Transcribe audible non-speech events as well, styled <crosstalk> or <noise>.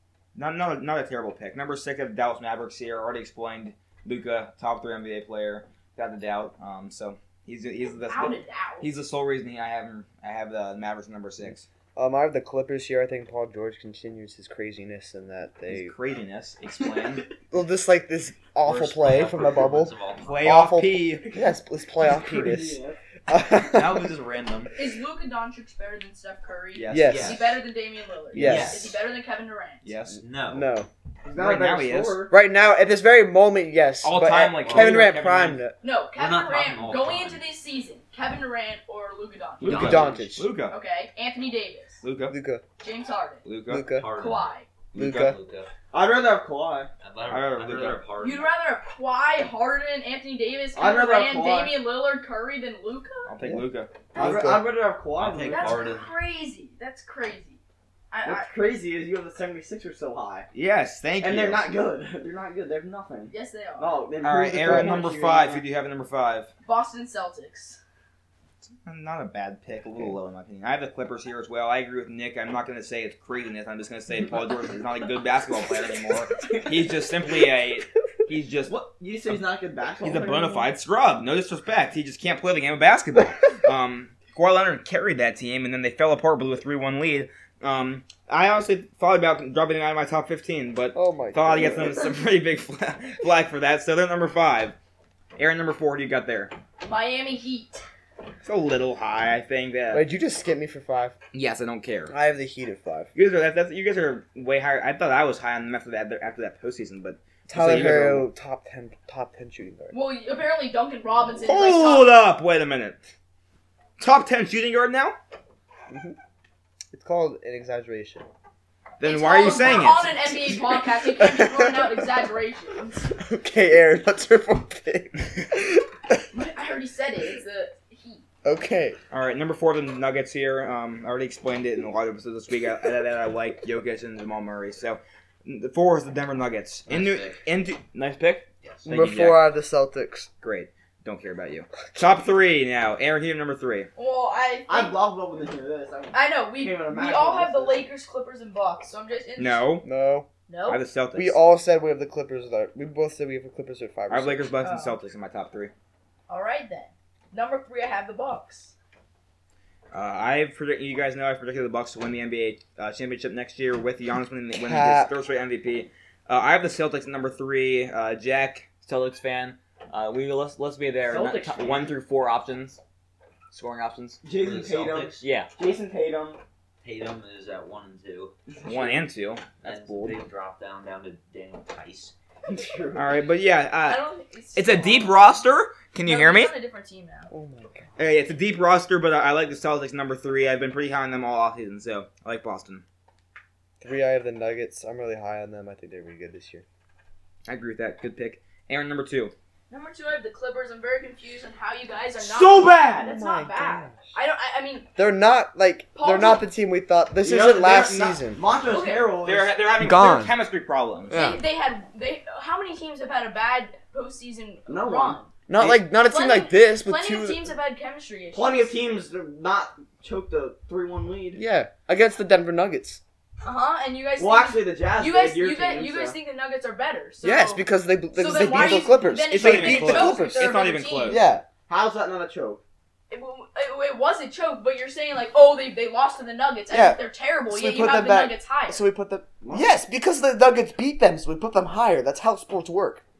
Not, not, a, not a terrible pick. Number six of Dallas Mavericks here. Already explained. Luca, top three NBA player, without a doubt. Um, so he's he's the Out and out. he's the sole reason he, I have him. I have the Mavericks number six. Um, I have the Clippers here. I think Paul George continues his craziness and that they His craziness <laughs> explained. well, this like this awful Worst play playoff from the bubble. performance of all time. Playoff Awful. P. Yes, this playoff penis. <laughs> <laughs> <laughs> Yeah. That was just random. Is Luka Doncic better than Steph Curry? Yes. Yes. Is he better than Damian Lillard? Yes. Is he better than Kevin Durant? Yes. No. no, He's not Right a better now he is. scorer. right now at this very moment, yes. All but time, at- like, Kevin Kobe or Durant Kevin prime. No, Kevin not Durant talking all going time. into this season, Kevin Durant or Luka Doncic? Luka Doncic. Luca. Okay. Anthony Davis. Luca. Luca, James Harden. Luca. Luca. Harden. Kawhi. Luka. Luka. I'd rather have Kawhi. I'd rather, I'd I'd rather rather, Luka. have Harden. You'd rather have Kawhi, Harden, Anthony Davis, I'd Kevin rather have Durant, Kawhi. Damian Lillard, Curry than Luca? I'll take Yeah. Luca. I'd, Luka. ra- I'd rather have Kawhi. I'll than take Luka. That's Harden. crazy. That's crazy. I, I, What's crazy is you have the 76ers so high. Yes. Thank And you. they're not good. <laughs> They're not good. They have nothing. yes, they are. No, they All right, improved the Aaron, three-point number shooting. <laughs> five. Who do you have at number five? Boston Celtics. Not a bad pick, a little low in my opinion. I have the Clippers here as well. I agree with Nick. I'm not going to say it's craziness. I'm just going to say Paul George is not a good basketball player anymore. He's just simply a he's just What? You say he's not a good basketball he's a player bona anymore? fide scrub. No disrespect. He just can't play the game of <laughs> basketball. Um, Kawhi Leonard carried that team, and then they fell apart with a three-one lead. Um, I honestly thought about dropping him out of my top fifteen, but Oh my thought god. I got some, some pretty big fla- flag for that. So they're number five. Aaron, number four. What do you got there? Miami Heat. It's a little high, I think. That Wait, you just skip me for five. yes, I don't care. I have the Heat at five. You guys are that, that's, you guys are way higher. I thought I was high on them after that after that postseason, but you Tyler guys are- Hero, top ten, top ten shooting guard. Well, apparently Duncan Robinson is like hold top. up, wait a minute. Top ten shooting guard now? It's called an exaggeration. <laughs> Then It's why are you all- saying we're on it? an NBA podcast. You can't be throwing out exaggerations. okay, Aaron, that's your fourth pick. I already said it. It's the Heat. <laughs> okay. All right, number four, the Nuggets here. Um, I already explained it in a lot of episodes this week. I, I, I like Jokic and Jamal Murray. So the four is the Denver Nuggets. In Nice New, pick. into nice pick. Yes. Thank you, Number four, I have the Celtics. Great. Don't care about you. <laughs> Top three now. Aaron here, number three. Well, I. I'd Think, love to listen to this. I mean, I know we Can't we even imagine all have the this. Lakers, Clippers, and Bucks. So I'm just in No, No, I No. have the Celtics. we all said we have the Clippers. At our, we both said we have the Clippers at five. I Or have six. Lakers, Bucks, and Oh. Celtics in my top three. All right then. Number three, I have the Bucks. Uh, I predict you guys know I predicted the Bucks to win the NBA uh, championship next year with Giannis winning, winning his Cap. third straight MVP. Uh, I have the Celtics at number three. Uh, Jack, Celtics fan. Uh, we let's let's be there. Not- Celtics fan. one through four options, scoring options. For Jason the Tatum. Celtics, Yeah, Jason Tatum. Tatum is at one and two. one and two. That's and bold. They drop down down to Daniel Tice. <laughs> All right, but yeah, I uh, don't. think it's a deep No, roster. Can you hear me? he's On a different team now. Oh my god. Uh, yeah, it's a deep roster, but I, I like the Celtics number three. I've been pretty high on them all offseason, so I like Boston. Three, I have the Nuggets. I'm really high on them. I think they're gonna be good this year. I agree with that. Good pick. Aaron number two. Number two, I have the Clippers. I'm very confused on how you guys are not. So bad! Oh That's not bad. I don't. I, I mean, Oh They're not like Paul- they're not the team we thought. This You know, isn't last they're not- season. Montrezl Okay. Harrell is- They're, they're having Gone. clear chemistry problems. Yeah. they, they had. They how many teams have had a bad postseason No run? one. Not like not a team Plenty- like this, but Plenty two. of teams have had chemistry issues. Plenty of teams have not choked a three-one lead. Yeah, against the Denver Nuggets. Uh huh. And you guys. Well, think- actually, the Jazz. you did, guys, your you guys, team, you guys so. think the Nuggets are better? So, yes, because they because so they then why beat the is- Clippers. then Oh, It's not they even beat the close. Clippers. It's not even close. Yeah, How's that not a choke? <laughs> It, it, it was a choke, but you're saying like, oh, they, they lost to the Nuggets. I Yeah. think they're terrible. So we yet you put have them the back. Nuggets higher. so we put the What? yes because the Nuggets beat them, so we put them higher. That's how sports work.